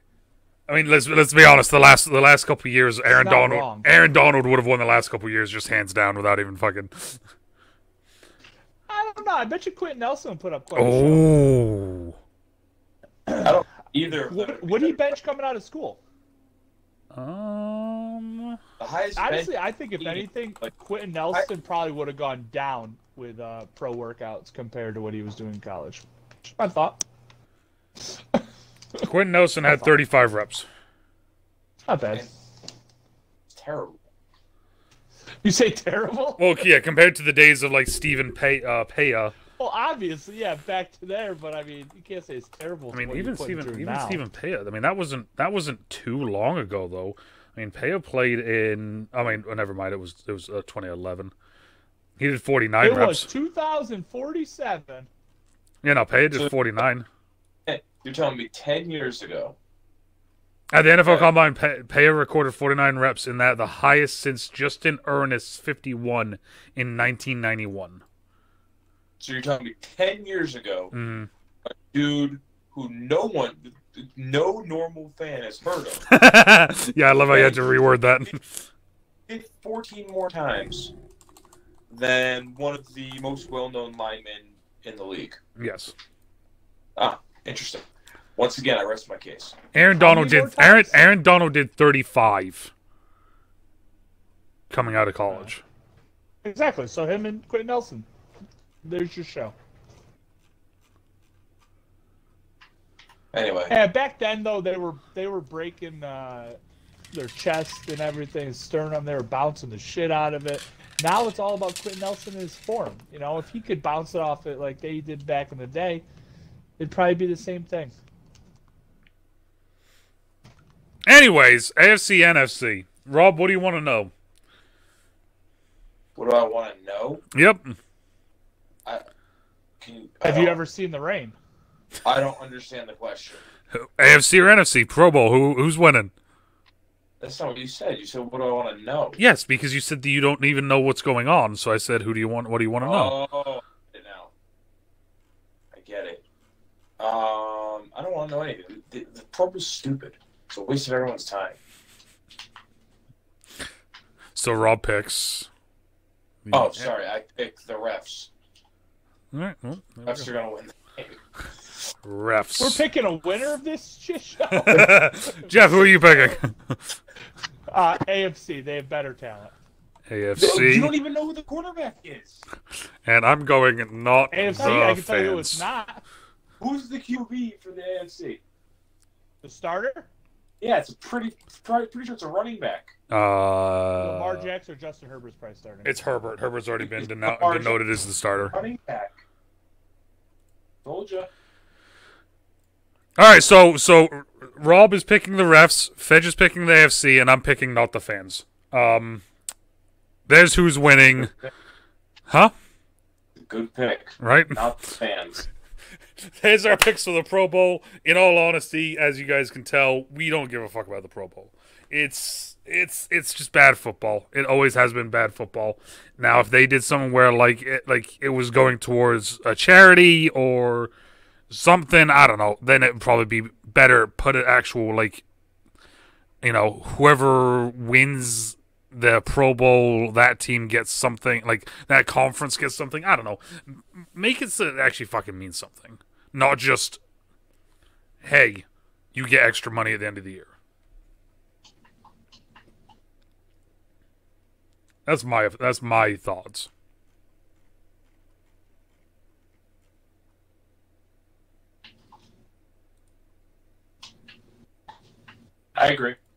I mean, let's let's be honest. The last the last couple of years, Aaron Donald wrong. Aaron Donald would have won the last couple of years just hands down without even fucking. I don't know. I bet you Quenton Nelson put up quite a show. Oh, I don't either. What, would what be did he bench coming out of school? Um, um, The highest bench- Honestly, I think if anything, Like, Quenton Nelson probably would have gone down with uh, pro workouts compared to what he was doing in college. Just My thought. Quenton Nelson had 35 reps. Not bad. It's terrible. You say terrible? Well, yeah, compared to the days of like Stephen Pay, uh, Paea. Well, obviously, yeah, back to there, but I mean, you can't say it's terrible. I mean, even you're Stephen even now. Stephen Paea. I mean, that wasn't that wasn't too long ago though. I mean, Paea played in. I mean, oh, never mind. It was it was uh, 2011. He did 49 It reps. was 2047. Yeah, no, Paea did 49. You're telling me ten years ago? At the NFL Combine, Pe- Paea recorded 49 reps in that, the highest since Justin Ernest's 51 in 1991. So you're telling me ten years ago, Mm. a dude who no one, no normal fan has heard of. yeah, I love how you had to reword that. 14 more times than one of the most well-known linemen in the league. yes. Ah, interesting. Once again, I rest my case. Aaron Donald did Aaron? Aaron Donald did 35 coming out of college. Exactly. So him and Quenton Nelson. There's your show. Anyway, Yeah, back then though they were they were breaking uh, their chest and everything, sternum. They were bouncing the shit out of it. Now it's all about Quenton Nelson and his form. You know, if he could bounce it off it like they did back in the day, it'd probably be the same thing. Anyways, AFC NFC. Rob, what do you want to know? what do I want to know? Yep. Can you, I Have you ever seen the rain? I don't understand the question. AFC or NFC Pro Bowl? Who who's winning? That's not what you said. You said, "What do I want to know?" Yes, because you said that you don't even know what's going on. So I said, who do you want? What do you want to know? Oh, now I get it. Um, I don't want to know anything. The, the probe is stupid. It's a waste of everyone's time. So Rob picks. Oh, sorry, I picked the refs. All right. Well, Refs are gonna win the game. Go. Refs. We're picking a winner of this shit show. Jeff, who are you picking? uh, AFC, they have better talent. AFC. You don't even know who the quarterback is. And I'm going not AFC, the I can tell you it's not Who's the QB for the AFC? the starter. Yeah, it's a pretty, pretty, pretty sure it's a running back. Uh, Lamar Jackson or Justin Herbert's probably starting. It's Herbert. Herbert's already been deno- Lamar denoted as the starter. Running back. Told you. All right, so so Rob is picking the refs, Fedge is picking the AFC, and I'm picking not the fans. Um, there's who's winning, huh? Good pick. Right? Not the fans. There's our picks for the Pro Bowl. In all honesty, as you guys can tell, we don't give a fuck about the Pro Bowl. It's it's it's just bad football. It always has been bad football. Now, if they did something where like it, like it was going towards a charity or something, I don't know, then it would probably be better. Put an actual like, you know, whoever wins the Pro Bowl, that team gets something. Like that conference gets something. I don't know. Make it so it actually fucking means something, not just, hey, you get extra money at the end of the year. That's my that's my thoughts. I agree.